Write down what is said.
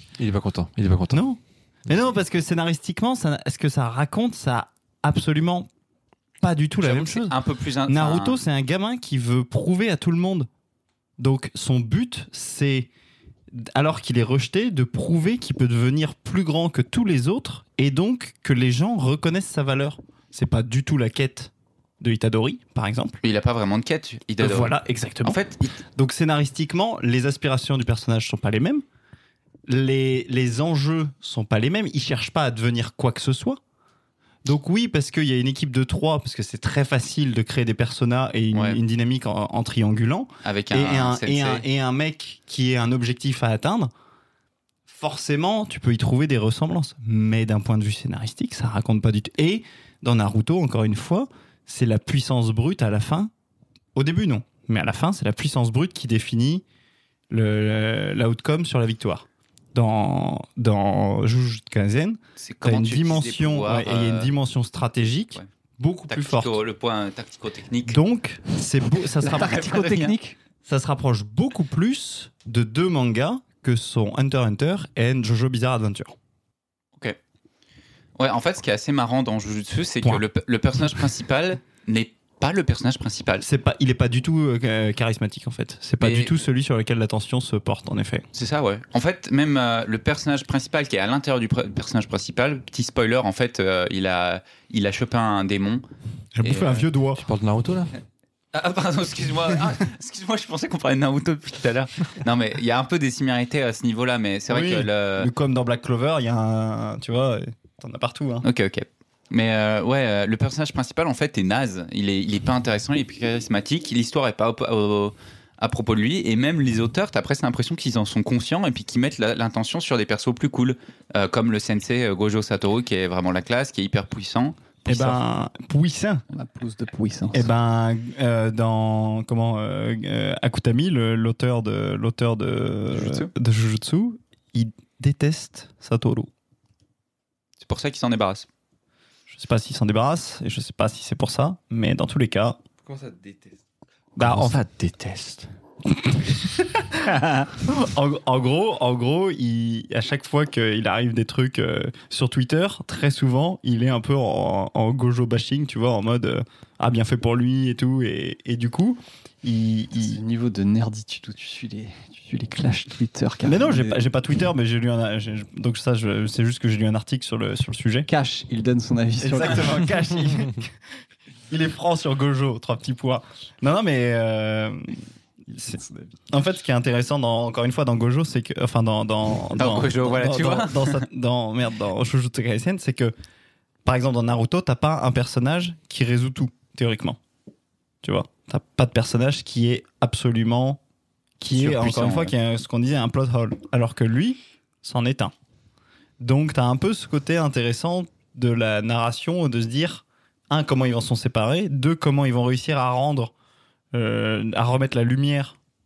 Il est pas content. Il est pas content. Non. Mais non, parce que scénaristiquement, ça, ce que ça raconte, ça a absolument pas du tout la J'avoue même que c'est chose. Un peu plus. un- Naruto, enfin, c'est un gamin qui veut prouver à tout le monde. Donc son but, c'est, alors qu'il est rejeté, de prouver qu'il peut devenir plus grand que tous les autres et donc que les gens reconnaissent sa valeur. C'est pas du tout la quête de Itadori, par exemple. Il a pas vraiment de quête. Itadori. Euh, Voilà, exactement. En fait, donc scénaristiquement, les aspirations du personnage sont pas les mêmes. Les, les enjeux sont pas les mêmes. Il cherche pas à devenir quoi que ce soit. Donc oui, parce qu'il y a une équipe de trois, parce que c'est très facile de créer des personas et une, une dynamique en, en triangulant. Avec et un et, un, sensei. et un mec qui est un objectif à atteindre. Forcément, tu peux y trouver des ressemblances. Mais d'un point de vue scénaristique, ça raconte pas du tout. Et dans Naruto, encore une fois, c'est la puissance brute à la fin. Au début, non. Mais à la fin, c'est la puissance brute qui définit le- le- l'outcome sur la victoire. Dans, dans Jujutsu Kaisen, t'as comment une tu utilises dimension, les pouvoirs, ouais, et il y a une euh, dimension stratégique beaucoup plus tactico- forte. Le point euh, tactico-technique. Donc, c'est beau, ça se La rapproche tactico-technique. Ça se rapproche beaucoup plus de deux mangas que sont Hunter x Hunter et Jojo Bizarre Adventure. Ok. Ouais, en fait, ce qui est assez marrant dans Jujutsu, c'est que Point. le, pe- le personnage principal n'est pas le personnage principal. C'est pas, il est pas du tout euh, charismatique en fait. C'est pas Et- du tout celui sur lequel l'attention se porte en effet. C'est ça, ouais. En fait, même euh, le personnage principal qui est à l'intérieur du pr- personnage principal, petit spoiler, en fait, euh, il, a, il a chopé un démon. J'ai Et, bouffé euh, un vieux doigt. Tu parles de Naruto là Ah, ah, pardon, excuse-moi. Ah, excuse-moi, je pensais qu'on parlait de Naruto depuis tout à l'heure. Non, mais il y a un peu des similarités à ce niveau-là, mais c'est vrai Oui, que le. mais Comme dans Black Clover, il y a un. Tu vois, t'en as partout. Hein. Ok, ok. Mais euh, ouais, euh, le personnage principal en fait est naze. Il est, il est pas intéressant, il est plus charismatique. L'histoire est pas op- au- à propos de lui. Et même les auteurs, t'as presque l'impression qu'ils en sont conscients et puis qu'ils mettent la- l'intention sur des persos plus cool, Euh, comme le sensei euh, Gojo Satoru qui est vraiment la classe, qui est hyper puissant. Eh ben, puissant. On a plus de puissance. Et ben, euh, dans comment euh, euh, Akutami, le- l'auteur de l'auteur de Jujutsu. de Jujutsu, il déteste Satoru. C'est pour ça qu'ils s'en débarrassent. Je sais pas s'il s'en débarrasse et je sais pas si c'est pour ça, mais dans tous les cas, Comment ça te déteste bah en Ah, ça te déteste en, en gros, en gros, il, à chaque fois qu'il arrive des trucs euh, sur Twitter, très souvent, il est un peu en, en Gojo bashing, tu vois, en mode euh, ah bien fait pour lui et tout, et, et du coup, il, il- niveau de nerditude où tu suis les, tu suis les clashs Twitter. Mais carrément. non, j'ai pas, j'ai pas Twitter, mais j'ai lu un. j'ai- Donc, ça, je- c'est juste que j'ai lu un article sur le, sur le sujet. Cash, il donne son avis sur le- Exactement, Cash, il, il est franc sur Gojo, trois petits pois. Non, non, mais. euh, c'est- en fait, ce qui est intéressant, dans, encore une fois, dans Gojo, c'est que. Enfin, dans. Dans, Dans Gojo, voilà, tu dans- vois. Dans, sa- dans- merde, dans Jujutsu Kaisen, c'est que. Par exemple, dans Naruto, t'as pas un personnage qui résout tout, théoriquement. Tu vois T'as pas de personnage qui est absolument. Qui est, encore Surpuissant, une fois, ouais. qui est ce qu'on disait, un plot hole. Alors que lui, c'en est un. Donc, t'as un peu ce côté intéressant de la narration, de se dire, un, comment ils vont s'en séparer, deux, comment ils vont réussir à rendre euh, à remettre la lumière